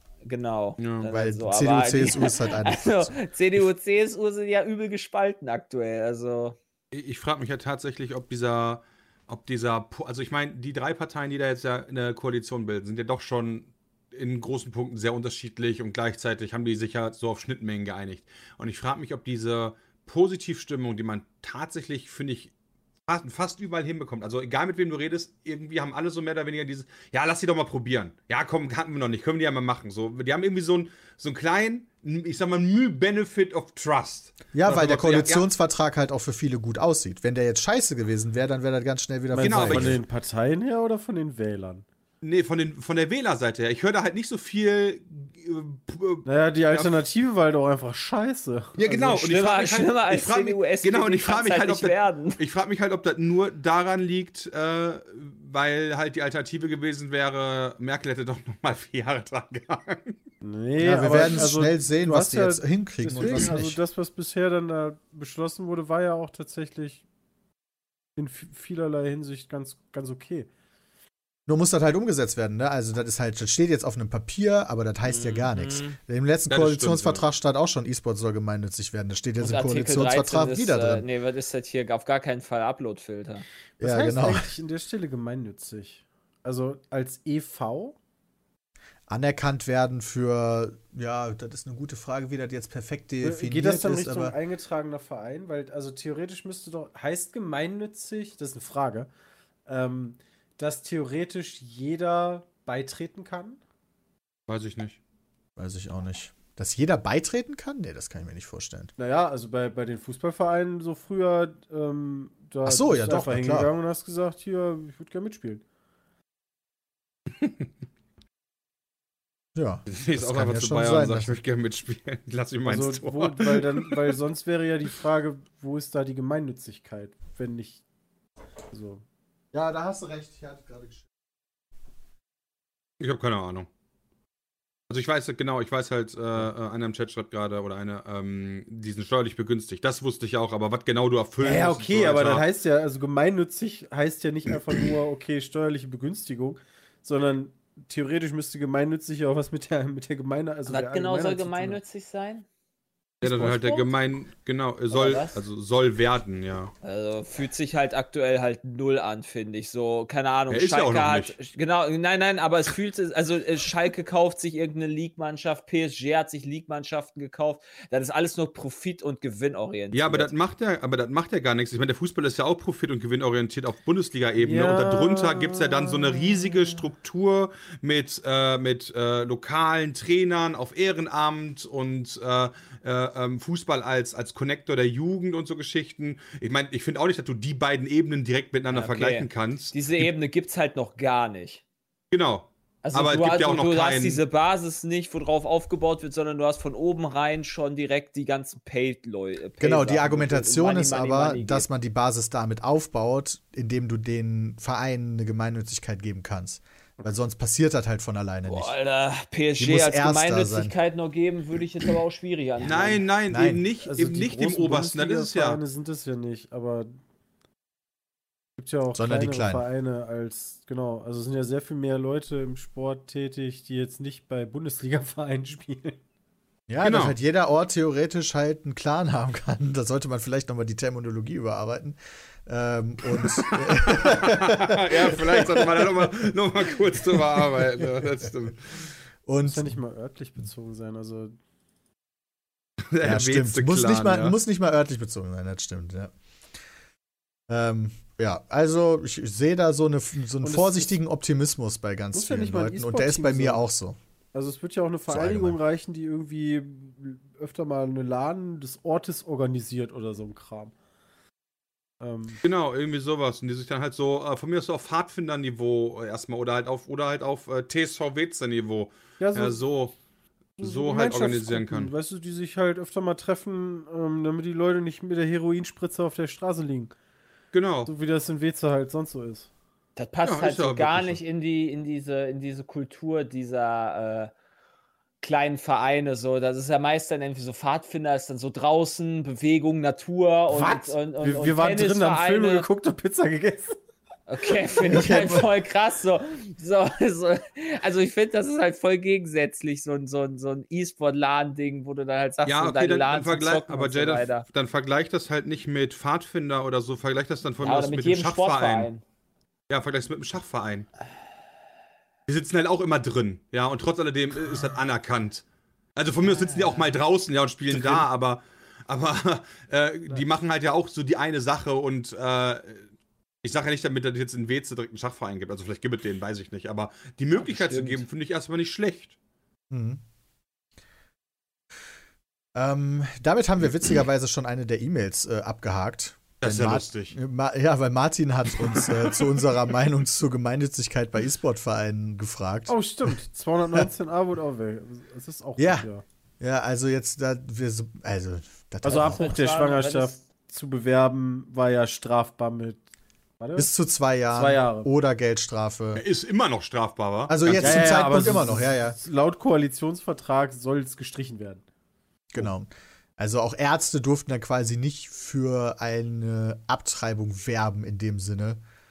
Genau. Ja, Das Weil ist so, CDU, aber CSU die- ist halt eine. Also, CDU, CSU sind ja übel gespalten aktuell. Also, Ich, ich frage mich ja tatsächlich, ob dieser, ob dieser, Po- also ich meine, die drei Parteien, die da jetzt ja eine Koalition bilden, sind ja doch schon in großen Punkten sehr unterschiedlich und gleichzeitig haben die sich ja so auf Schnittmengen geeinigt. Und ich frage mich, ob diese Positivstimmung, die man tatsächlich, finde ich, fa- fast überall hinbekommt. Also egal mit wem du redest, irgendwie haben alle so mehr oder weniger dieses, ja, lass sie doch mal probieren. Ja, komm, hatten wir noch nicht, können wir die ja mal machen. So, die haben irgendwie so einen, so einen kleinen, ich sag mal, Mühe-Benefit of Trust. Ja, Oder weil der sowas. Ja, ja. Koalitionsvertrag halt auch für viele gut aussieht. Wenn der jetzt scheiße gewesen wäre, dann wäre das ganz schnell wieder Meinst du Genau, aber von ich- den Parteien her oder von den Wählern? Nee, von, den, von der Wählerseite her. Ich höre da halt nicht so viel. Äh, p- äh, Naja, die Alternative war halt auch einfach scheiße. ja, genau. also schlimmer, frag schlimmer ich als frag mich- CDU, SPD Genau, und ich kann's frage mich halt halt, ob nicht das, werden. ich frag mich halt, ob das nur daran liegt, äh, weil halt die Alternative gewesen wäre, Merkel hätte doch nochmal vier Jahre dran gehangen. Nee, ja, wir aber werden also schnell sehen, du was hast die ja- jetzt hinkriegen Deswegen, und was also nicht. das, was bisher dann da beschlossen wurde, war ja auch tatsächlich in vi- vielerlei Hinsicht ganz, ganz okay. Nur muss das halt umgesetzt werden, ne? Also das ist halt, das steht jetzt auf einem Papier, aber das heißt ja gar nichts. Im letzten Mhm. Ja, das Koalitionsvertrag stand auch schon, E-Sport soll gemeinnützig werden. Das steht jetzt Und im Artikel Koalitionsvertrag 13 ist, wieder Äh, drin. nee, was ist das hier? Auf gar keinen Fall Uploadfilter. Das ja, heißt genau. eigentlich in der Stelle gemeinnützig. Also als EV? Anerkannt werden für, ja, das ist eine gute Frage, wie das jetzt perfekt definiert Äh, Geht das dann ist, Richtung aber eingetragener Verein? Weil, also theoretisch müsste doch, heißt gemeinnützig, das ist eine Frage, ähm, dass theoretisch jeder beitreten kann? Weiß ich nicht. weiß ich auch nicht. Dass jeder beitreten kann? Nee, das kann ich mir nicht vorstellen. Naja, also bei, bei den Fußballvereinen so früher, ähm, da Ach so, bist ja du doch, einfach na klar. hingegangen und hast gesagt, hier, ich würde gerne mitspielen. Ja. Das ist auch kann einfach ja zu schon Bayern sein, und sag, dass- ich möchte gerne mitspielen. Lass mich meins Also, wo, Tor. weil, dann, weil sonst wäre ja die Frage, wo ist da die Gemeinnützigkeit, wenn nicht so. Ja, da hast du recht. Ich hatte gerade geschrieben. Ich habe keine Ahnung. Also ich weiß halt genau, ich weiß halt, äh, äh, einer im Chat schreibt gerade oder eine, ähm, die sind steuerlich begünstigt. Das wusste ich ja auch, aber was genau du erfüllen Ja, musst und okay, so, aber Alter. dann heißt ja, also gemeinnützig heißt ja nicht einfach nur, okay, steuerliche Begünstigung, sondern theoretisch müsste gemeinnützig ja auch was mit der, mit der Gemeinde, also Was der genau soll Allgemeinheit gemeinnützig sein? Ja, dann halt der Sport? gemein, genau, äh, soll, was? also soll werden, ja. Also fühlt sich halt aktuell halt null an, finde ich. So, keine Ahnung, Er ist ja auch noch hat. Genau, nein, nein, aber es fühlt sich, also äh, Schalke kauft sich irgendeine League-Mannschaft, PSG hat sich League-Mannschaften gekauft. Das ist alles nur Profit- und Gewinnorientiert. Ja, aber das macht ja, aber das macht ja gar nichts. Ich meine, der Fußball ist ja auch profit- und gewinnorientiert auf Bundesliga-Ebene. Ja. Und darunter gibt es ja dann so eine riesige Struktur mit, äh, mit äh, lokalen Trainern auf Ehrenamt und äh, äh, ähm, Fußball als, als Connector der Jugend und so Geschichten. Ich meine, ich finde auch nicht, dass du die beiden Ebenen direkt miteinander Okay. vergleichen kannst. Diese Ebene gibt es halt noch gar nicht. genau. Also Aber es du, gibt ja also, auch noch du hast keinen- diese Basis nicht, worauf aufgebaut wird, sondern du hast von oben rein schon direkt die ganzen Paid-Leute. Paid Genau, die Sachen. Argumentation Money, ist Money, aber, Money geht. dass man die Basis damit aufbaut, indem du den Vereinen eine Gemeinnützigkeit geben kannst. Weil sonst passiert das halt von alleine Boah, nicht. Alter, Die PSG muss als Erster sein. Gemeinnützigkeit noch geben, würde ich jetzt aber auch schwierig ansehen. Nein, nein, Nein. eben nicht, Also eben die nicht dem großen Obersten. Das ist es ja. Bundesliga-Vereine sind es ja nicht, aber gibt ja auch Sondern die kleinere Kleinen. Vereine als, genau, also es sind ja sehr viel mehr Leute im Sport tätig, die jetzt nicht bei Bundesliga-Vereinen spielen. Ja, Genau. dass halt jeder Ort theoretisch halt einen Clan haben kann. Da sollte man vielleicht nochmal die Terminologie überarbeiten. Ähm, und ja, vielleicht sollte man da nochmal noch mal kurz drüber arbeiten. Ja, Das stimmt. und Muss ja nicht mal örtlich bezogen sein, also Ja, Der ne? stimmt. wählste muss, Clan, nicht mal, ja. muss nicht mal örtlich bezogen sein, das stimmt, ja. Ähm, ja, also ich ich sehe da so, eine, so einen Und es- vorsichtigen Optimismus bei ganz Muss ja vielen nicht mal ein Leuten und der ist bei E-Sport-Team mir sein. auch so. Also es wird ja auch eine So Vereinigung allgemein. reichen, die irgendwie öfter mal eine Laden des Ortes organisiert oder so ein Kram. Ähm, Genau, irgendwie sowas. Und die sich dann halt so, äh, von mir aus so auf Pfadfinderniveau äh, erstmal oder halt auf, oder halt auf äh, TSVW-Niveau. ja, Also Ja, so. so halt organisieren Gemeinschaftsgruppen, kann. Weißt du, die sich halt öfter mal treffen, ähm, damit die Leute nicht mit der Heroinspritze auf der Straße liegen. Genau. So wie das in Weze halt sonst so ist. Das passt Ja, halt ist ja so wirklich gar so. nicht in, die, in, diese, in diese Kultur dieser äh, kleinen Vereine. So. Das ist ja meist dann irgendwie so Pfadfinder, ist dann so draußen, Bewegung, Natur und, Was? und, und, wir und wir waren drin, haben Tennisvereine. Filme geguckt und Pizza gegessen. Okay, finde ich halt voll krass. So, so, so. Also ich finde, das ist halt voll gegensätzlich, so ein, so ein, so ein E-Sport-Laden-Ding, wo du dann halt sagst, Ja, so okay, deine dann, dann Laden zu vergleich, zocken aber und so Jay, dann, weiter. dann vergleich das halt nicht mit Pfadfinder oder so, vergleich das dann von Ja, mir oder aus mit, mit, dem jedem Schachverein. Sportverein. Ja, vergleich es mit dem Schachverein. Die sitzen halt auch immer drin, ja, und trotz alledem ist das anerkannt. Also von mir aus sitzen die auch mal draußen, ja, und spielen da, aber, aber äh, die machen halt ja auch so die eine Sache und äh, ich sage ja nicht damit, dass es jetzt in Weze direkt einen Schachverein gibt, also vielleicht gibt es den, weiß ich nicht, aber die Möglichkeit zu bestimmt. geben, finde ich erstmal nicht schlecht. Mhm. Ähm, damit haben wir witzigerweise schon eine der E-Mails äh, abgehakt. Das ist Denn ja Mar- lustig. Ma ja, weil Martin hat uns äh, zu unserer Meinung zur Gemeinnützigkeit bei E-Sport-Vereinen gefragt. Oh, stimmt. 219a wurde auch weg. Es ist auch Ja. gut, Ja, also jetzt, da wir so, also, das Also hat- Abbruch der Wenn es- Schwangerschaft zu bewerben war ja strafbar mit. Warte. bis zu zwei Jahren Zwei Jahre. oder Geldstrafe. Ist immer noch strafbar, wa? Also jetzt zum Zeitpunkt aber immer es- noch, ja, ja. Laut Koalitionsvertrag soll es gestrichen werden. Genau. Also auch Ärzte durften dann quasi nicht für eine Abtreibung werben in dem Sinne.